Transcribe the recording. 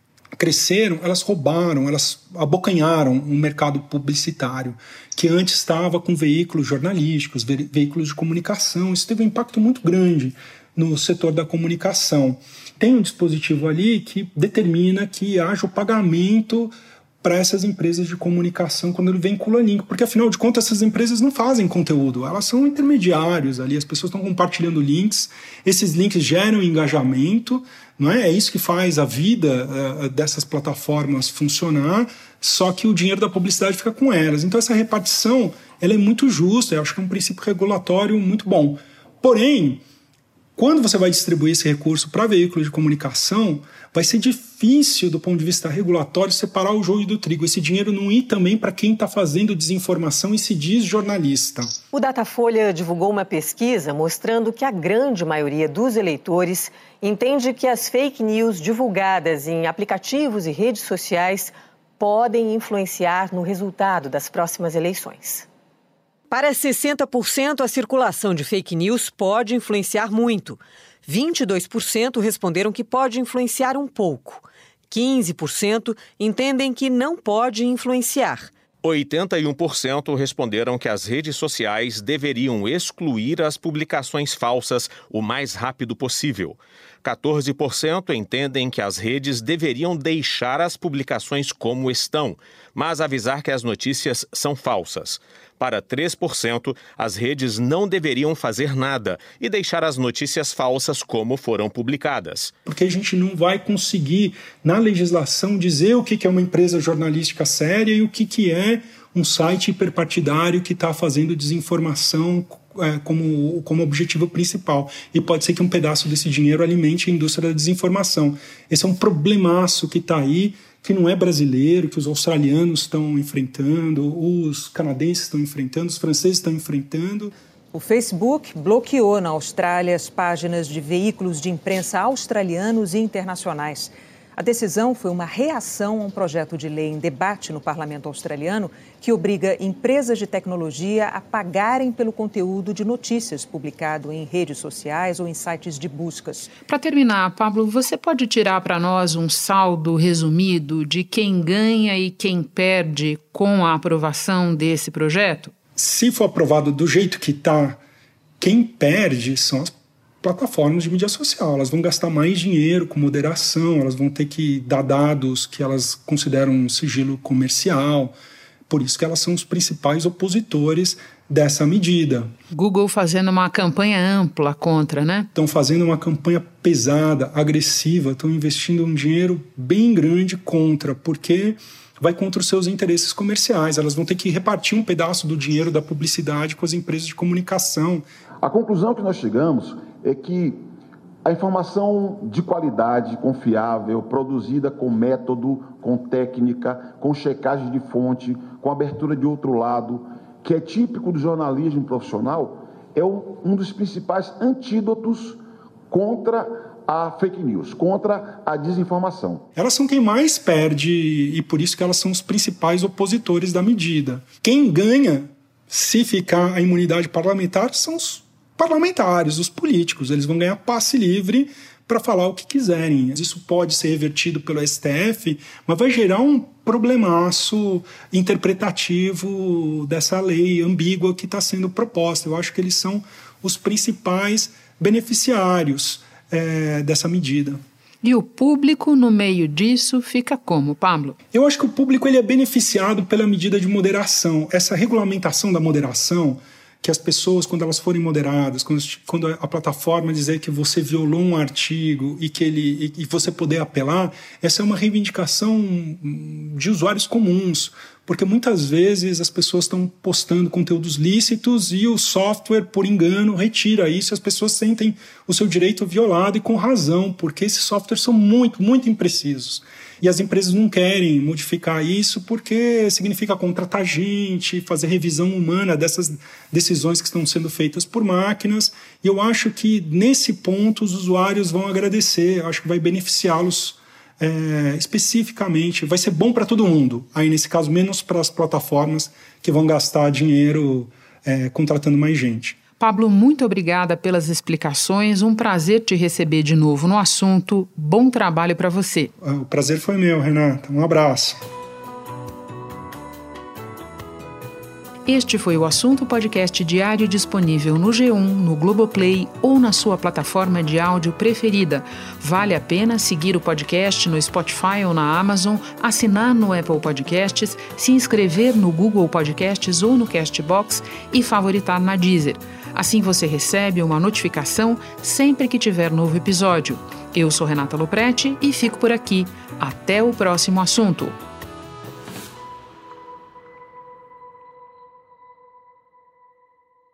cresceram, elas roubaram, elas abocanharam um mercado publicitário que antes estava com veículos jornalísticos, ve veículos de comunicação. Isso teve um impacto muito grande no setor da comunicação. Tem um dispositivo ali que determina que haja o pagamento para essas empresas de comunicação quando ele vincula link, porque afinal de contas essas empresas não fazem conteúdo, elas são intermediários ali, as pessoas estão compartilhando links, esses links geram engajamento, não é? É isso que faz a vida uh, dessas plataformas funcionar, só que o dinheiro da publicidade fica com elas. Então essa repartição ela é muito justa, eu acho que é um princípio regulatório muito bom. Porém, quando você vai distribuir esse recurso para veículos de comunicação, vai ser difícil, do ponto de vista regulatório, separar o joio do trigo. Esse dinheiro não ir também para quem está fazendo desinformação e se diz jornalista. O Datafolha divulgou uma pesquisa mostrando que a grande maioria dos eleitores entende que as fake news divulgadas em aplicativos e redes sociais podem influenciar no resultado das próximas eleições. Para 60%, a circulação de fake news pode influenciar muito. 22% responderam que pode influenciar um pouco. 15% entendem que não pode influenciar. 81% responderam que as redes sociais deveriam excluir as publicações falsas o mais rápido possível. 14% entendem que as redes deveriam deixar as publicações como estão, mas avisar que as notícias são falsas. Para 3%, as redes não deveriam fazer nada e deixar as notícias falsas como foram publicadas. Porque a gente não vai conseguir, na legislação, dizer o que é uma empresa jornalística séria e o que é um site hiperpartidário que está fazendo desinformação é, como, como objetivo principal. E pode ser que um pedaço desse dinheiro alimente a indústria da desinformação. Esse é um problemaço que está aí que não é brasileiro, que os australianos estão enfrentando, os canadenses estão enfrentando, os franceses estão enfrentando. O Facebook bloqueou na Austrália as páginas de veículos de imprensa australianos e internacionais. A decisão foi uma reação a um projeto de lei em debate no parlamento australiano que obriga empresas de tecnologia a pagarem pelo conteúdo de notícias publicado em redes sociais ou em sites de buscas. Para terminar, Pablo, você pode tirar para nós um saldo resumido de quem ganha e quem perde com a aprovação desse projeto? Se for aprovado do jeito que está, quem perde são as plataformas de mídia social. Elas vão gastar mais dinheiro com moderação, elas vão ter que dar dados que elas consideram um sigilo comercial. Por isso que elas são os principais opositores dessa medida. Google fazendo uma campanha ampla contra, né? Estão fazendo uma campanha pesada, agressiva, estão investindo um dinheiro bem grande contra, porque vai contra os seus interesses comerciais. Elas vão ter que repartir um pedaço do dinheiro da publicidade com as empresas de comunicação. A conclusão que nós chegamos é que a informação de qualidade, confiável, produzida com método, com técnica, com checagem de fonte, com abertura de outro lado, que é típico do jornalismo profissional, é um dos principais antídotos contra a fake news, contra a desinformação. Elas são quem mais perde e por isso que elas são os principais opositores da medida. Quem ganha se ficar a imunidade parlamentar são os parlamentares, os políticos. Eles vão ganhar passe livre para falar o que quiserem. Isso pode ser revertido pelo STF, mas vai gerar um problemaço interpretativo dessa lei ambígua que está sendo proposta. Eu acho que eles são os principais beneficiários é, dessa medida. E o público no meio disso fica como, Pablo? Eu acho que o público ele é beneficiado pela medida de moderação. Essa regulamentação da moderação que as pessoas, quando elas forem moderadas, quando, a plataforma dizer que você violou um artigo e que ele e você poder apelar, essa é uma reivindicação de usuários comuns, porque muitas vezes as pessoas estão postando conteúdos lícitos e o software, por engano, retira isso. As pessoas sentem o seu direito violado e com razão, porque esses softwares são muito, muito imprecisos. E as empresas não querem modificar isso porque significa contratar gente, fazer revisão humana dessas decisões que estão sendo feitas por máquinas. E eu acho que nesse ponto os usuários vão agradecer, eu acho que vai beneficiá-los é, especificamente, vai ser bom para todo mundo. Aí, nesse caso, menos para as plataformas que vão gastar dinheiro é, contratando mais gente. Pablo, muito obrigada pelas explicações. Um prazer te receber de novo no assunto. Bom trabalho para você. O prazer foi meu, Renata. Um abraço. Este foi o assunto podcast diário disponível no G1, no Globoplay ou na sua plataforma de áudio preferida. Vale a pena seguir o podcast no Spotify ou na Amazon, assinar no Apple Podcasts, se inscrever no Google Podcasts ou no Castbox e favoritar na Deezer. Assim você recebe uma notificação sempre que tiver novo episódio. Eu sou Renata Loprete e fico por aqui. Até o próximo assunto.